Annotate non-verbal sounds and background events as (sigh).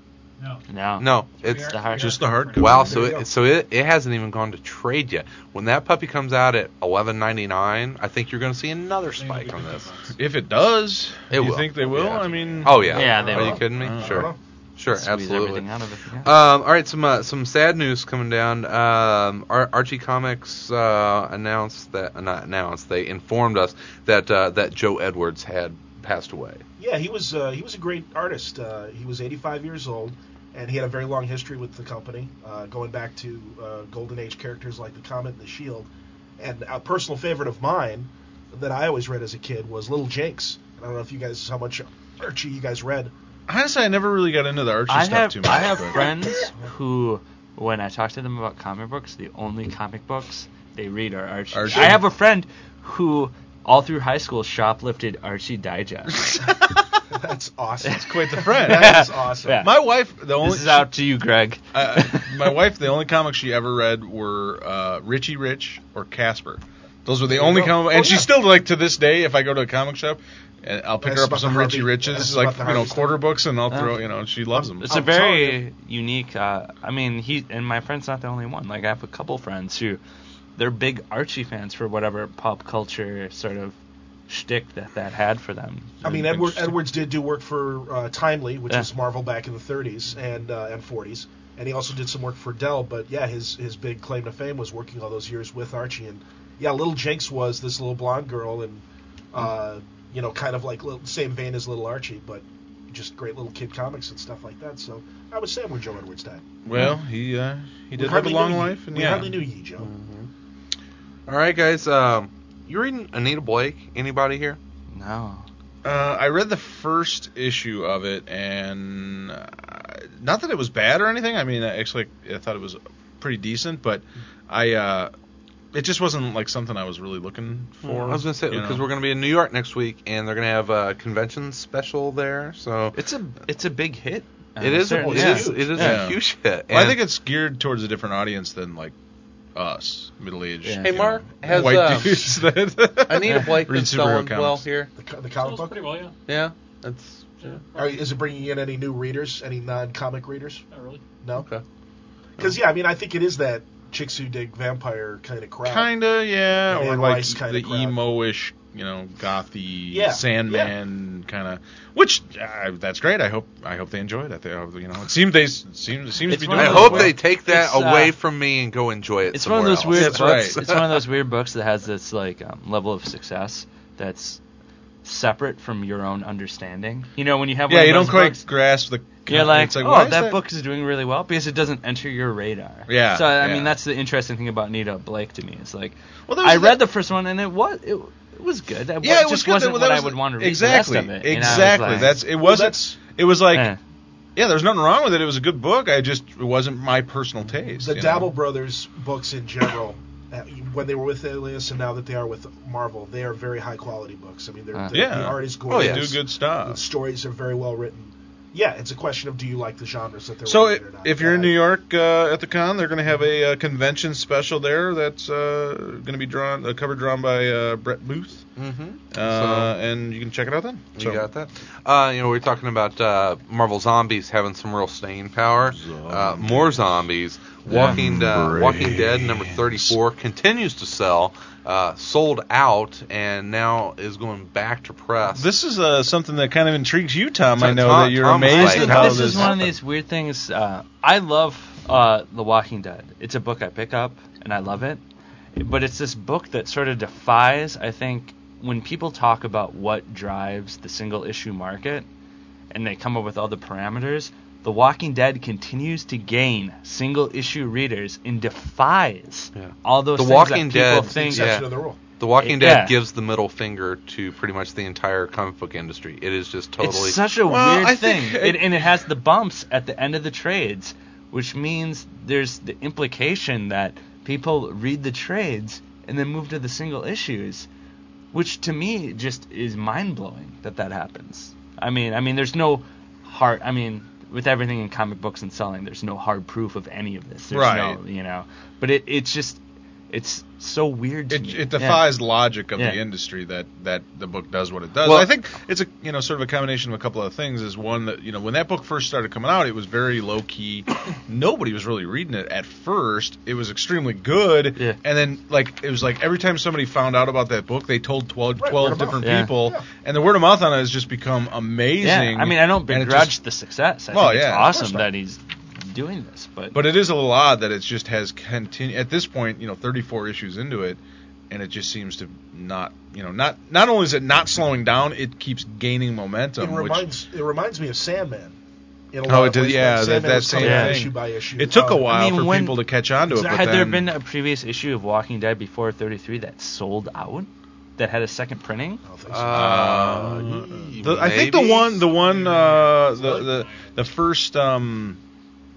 No. no, No, it's the hard- Just the hardcover. wow. So There you go. it, so it, it hasn't even gone to trade yet. When that puppy comes out at eleven ninety nine, I think you're going to see another spike on this. if it does, It you will. think they will? Yeah. I mean, Oh yeah, Yeah, they Are you will. kidding me? Uh, I sure, don't sure, Squeeze absolutely. everything out of it, yeah. Um, all right, some uh, some sad news coming down. Um, Ar- Archie Comics uh, announced that uh, not announced they informed us that uh, that Joe Edwards had passed away. Yeah, he was uh, he was a great artist. Uh, he was 85 years old, and he had a very long history with the company, uh, going back to uh, Golden Age characters like the Comet and the Shield. And a personal favorite of mine that I always read as a kid was Little Jinx. I don't know if you guys how much Archie you guys read. (laughs) Honestly, I never really got into the Archie I stuff have too much. I have but- friends who, when I talk to them about comic books, the only comic books they read are Archie. Archie. I have a friend who, all through high school, shoplifted Archie Digest. That's awesome. That's quite the friend. (laughs) That's awesome. Yeah. My wife, the only this is out to you, Greg. uh, (laughs) my wife, the only comics she ever read were uh, Richie Rich or Casper. Those were the only go. comic, Oh, and she yeah. still like to this day. If I go to a comic shop, and I'll pick That's her up about some the Richie Harvey- this Riches, is like about the you know Harvey stuff. quarter books, and I'll throw Oh. you know she loves them. It's a I'm telling very unique. Uh, I mean, he and my friend's not the only one. Like I have a couple friends who, they're big Archie fans for whatever pop culture sort of shtick that that had for them. I mean, Edward, Interesting. Edwards did do work for uh, Timely, which Yeah. was Marvel back in the 30s and uh, and 40s, and he also did some work for Dell. But yeah, his his big claim to fame was working all those years with Archie, and yeah, Little Jinx was this little blonde girl, and Mm. uh, you know, kind of like little, same vein as Little Archie, but just great little kid comics and stuff like that. So I was sad when Joe Edwards died. Well, he uh, he We did have a hardly long knew ye. life, and we yeah, Mm-hmm. hardly knew ye, Joe. All right, guys. Um, you reading Anita Blake? Anybody here? No. uh, I read the first issue of it, and uh, not that it was bad or anything. I mean, I actually I thought it was pretty decent, but I uh, it just wasn't like something I was really looking for. I was gonna say you know? because we're gonna be in New York next week, and they're gonna have a convention special there. So It's a it's a big hit. Uh, it is. A, certainly. it yeah. is. It is Yeah. a huge hit. Well, I And- think it's geared towards a different audience than like us, middle aged. Yeah. Hey, Mark, has, white um, dudes. (laughs) That (laughs) Anita Blake Read been superhero selling comics. well here. The, co- the Sells comic book. pretty well, yeah. Yeah, that's yeah. Are, is it bringing in any new readers, any non-comic readers? Not really. No. okay. Because yeah, I mean, I think it is that chicks who dig vampire kind of crowd. kinda, yeah, Yeah, or like Rice kinda the crowd. emo-ish, you know, gothy Yeah, Sandman kind of. Which uh, that's great. I hope I hope they enjoy it. I think uh, you know, it seems they s- seem seems to It's be doing. one I of it those hope well. they take that It's, uh, away from me and go enjoy it. It's somewhere one of those else. weird That's books. right. It's one (laughs) of those weird books that has this like um, level of success that's separate from your own understanding. You know, when you have Yeah, one you of don't those quite books, grasp the. you're like, it's like, oh, why is that, book is doing really well because it doesn't enter your radar. Yeah, So I yeah. mean, that's the interesting thing about Nita Blake to me. It's like Well, that was I the- read the first one and it was it, it was good. It Yeah, it just was good. wasn't that, what that I was- would want to read. Exactly. The rest of it. And I was Exactly. like, that's it. Well, Wasn't. that's it was like. eh. Yeah, there's nothing wrong with it. It was a good book. I just it wasn't my personal taste. the you know? Dabble Brothers books in general. uh, When they were with Alias and now that they are with Marvel, they are very high quality books. I mean, they're, Uh, the, Yeah. the art is Oh, gorgeous. they do good The stuff. stories are very well written. Yeah, it's a question of do you like the genres that they're So written i in or not. if you're in Yeah, New York uh, at the con, they're going to have a uh, convention special there that's uh, going to be drawn, a cover drawn by uh, Brett Booth, Mm-hmm. uh, and you can check it out then. You got that? Uh, you know, we are talking about uh, Marvel zombies having some real staying power. Uh, more zombies. Walking uh, Walking Dead number 34 continues to sell, uh, sold out, and now is going back to press. This is uh, something that kind of intrigues you, Tom. Tom- I know Tom- that you're Tom was amazed like, at how how this is one of happened. these weird things. Uh, I love uh, The Walking Dead. It's a book I pick up and I love it, but it's this book that sort of defies. I think when people talk about what drives the single issue market, and they come up with all the parameters. The Walking Dead continues to gain single issue readers and defies Yeah. all those The things that Walking people Dead- think. exception yeah. to the rule. the Walking Yeah. Dead gives the middle finger to pretty much the entire comic book industry. It is just totally. It's such a Well, weird I thing, think it, it- and it has the bumps at the end of the trades, which means there's the implication that people read the trades and then move to the single issues, which to me just is mind blowing that that happens. I mean, I mean, there's no hard. I mean, with everything in comic books and selling, there's no hard proof of any of this. There's Right. No, you know, but it it's just it's so weird. To It, me. it Yeah. defies logic of the Yeah. industry that, that the book does what it does. Well- I think it's a you know sort of a combination of a couple of things. Is one that you know when that book first started coming out, it was very low (coughs) key. Nobody was really reading it at first. It was extremely good, Yeah. and then like it was like every time somebody found out about that book, they told 12, Right, 12 word of mouth. different Yeah. people, and the word of mouth on it has just become amazing. Yeah, I mean, I don't and it begrudge just- the success. I Well, think yeah, of it's course awesome not. that he's doing this, but, But it is a little odd that it just has continued at this point. You know, 34 issues into it, and it just seems to not. You know, not not only is it not slowing down, it keeps gaining momentum. It which reminds it reminds me of Sandman. in a Oh, lot it of did- ways. yeah, that- Sandman that was coming same out thing. issue by issue. it took Uh, a while I mean, for when- people to catch on to it. But had there then- been a previous issue of Walking Dead before 33 that sold out? that had a second printing? Uh, The, I think the maybe? one, the Mm-hmm. one, uh, the the the first, um,